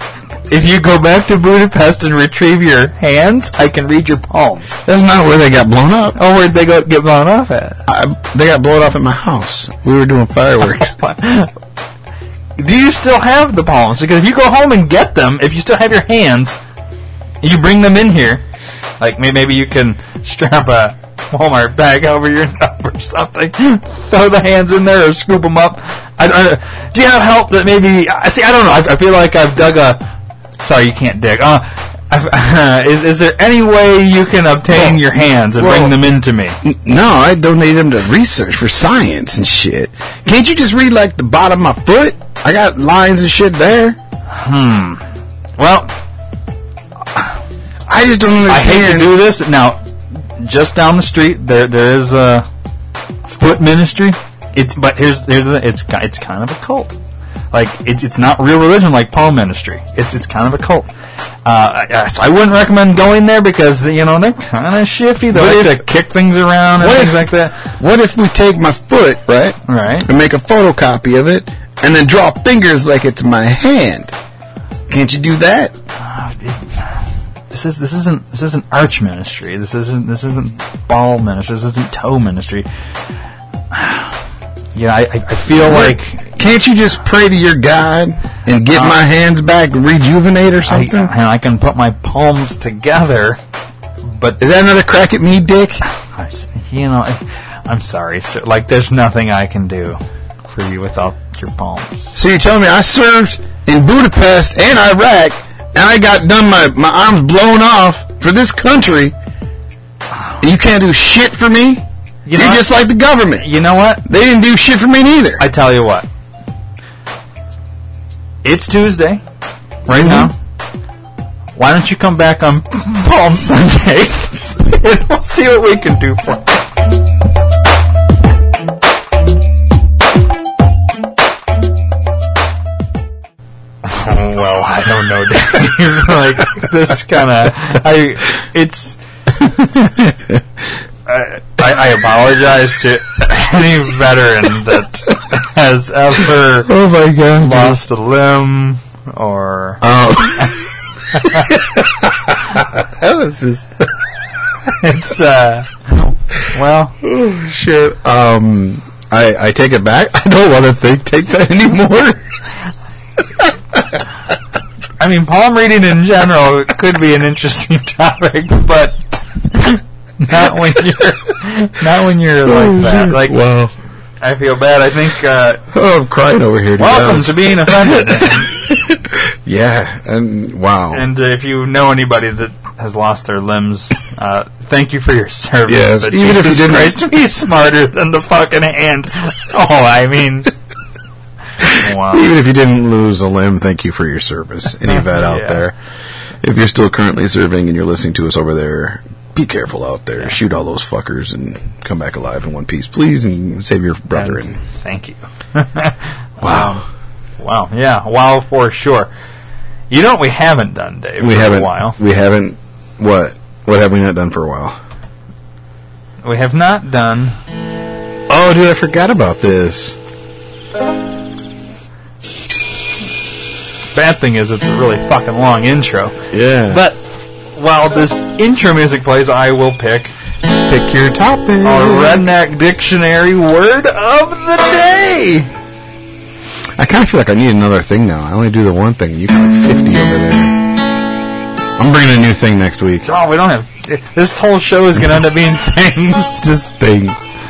if you go back to Budapest and retrieve your hands, I can read your palms. That's not where they got blown up. Oh, where'd they go get blown off at? I, they got blown off at my house. We were doing fireworks. Do you still have the palms? Because if you go home and get them, if you still have your hands, you bring them in here. Like may- maybe you can strap a Walmart bag over your nub or something. Throw the hands in there or scoop them up. I, I, do you have help that maybe? I see. I don't know. I, I feel like I've dug a. Sorry, you can't dig. Uh, I've, is is there any way you can obtain your hands and well- bring them into me? No, I donated them to research for science and shit. Can't you just read like the bottom of my foot? I got lines and shit there. Well, I just don't I hate to understand. do this now. Just down the street, there there is a foot ministry. It's but here's here's the, it's ki- it's kind of a cult. Like it's it's not real religion like palm ministry. It's it's kind of a cult. Uh, I, I- so I wouldn't recommend going there because you know they're kind of shifty. They What like if- to kick things around and what things if- like that. What if we take my foot, right, Right? and make a photocopy of it, and then draw fingers like it's my hand? Can't you do that? This is this isn't this isn't arch ministry. This isn't this isn't ball ministry. This isn't toe ministry. You know, I, I I feel like Can't you just pray to your God and get Uh, my hands back, rejuvenate or I, something? and I can put my palms together, but Is that another crack at me, Dick? I'm s- you know, I- I'm sorry, sir. Like, there's nothing I can do for you without your palms. So you're telling me I served in Budapest and Iraq, and I got done my, my arms blown off for this country, and you can't do shit for me? You You are know, just like the government. you know what? They didn't do shit for me neither. I tell you what. It's Tuesday. right Mm-hmm. now. Why don't you come back on Palm Sunday and we'll see what we can do for you. well, I don't know, Dave. like this kind of, I, it's. I, I apologize to any veteran that has ever Oh my god. lost a limb or Um, That was just it's uh well oh, shit. Um, I I take it back. I don't want to think take that anymore. I mean palm reading in general could be an interesting topic but not when you're not when you're like that like well, I feel bad I think uh oh, I'm crying over here. dude. welcome That to being offended was- yeah, and wow. and uh, if you know anybody that has lost their limbs uh thank you for your service Yes, but even if you Jesus didn't- Christ to be smarter than the fucking hand oh I mean wow Even if you didn't lose a limb, thank you for your service. Any vet out Yeah. there, if you're still currently serving and you're listening to us over there, be careful out there. Shoot all those fuckers and come back alive in one piece, please, and save your brethren. And um, Thank you. Wow. Wow. Yeah. Wow for sure. You know what we haven't done, Dave? we for haven't. a while. We haven't. What? What have we not done for a while? We have not done. Oh, dude, I forgot about this. Bad thing is it's a really fucking long intro. Yeah. But while this intro music plays, I will pick pick your topic. a redneck dictionary word of the day. I kind of feel like I need another thing now. I only do the one thing. You got like 50 over there. I'm bringing a new thing next week. Oh, we don't have. This whole show is going to end up being things. Just things.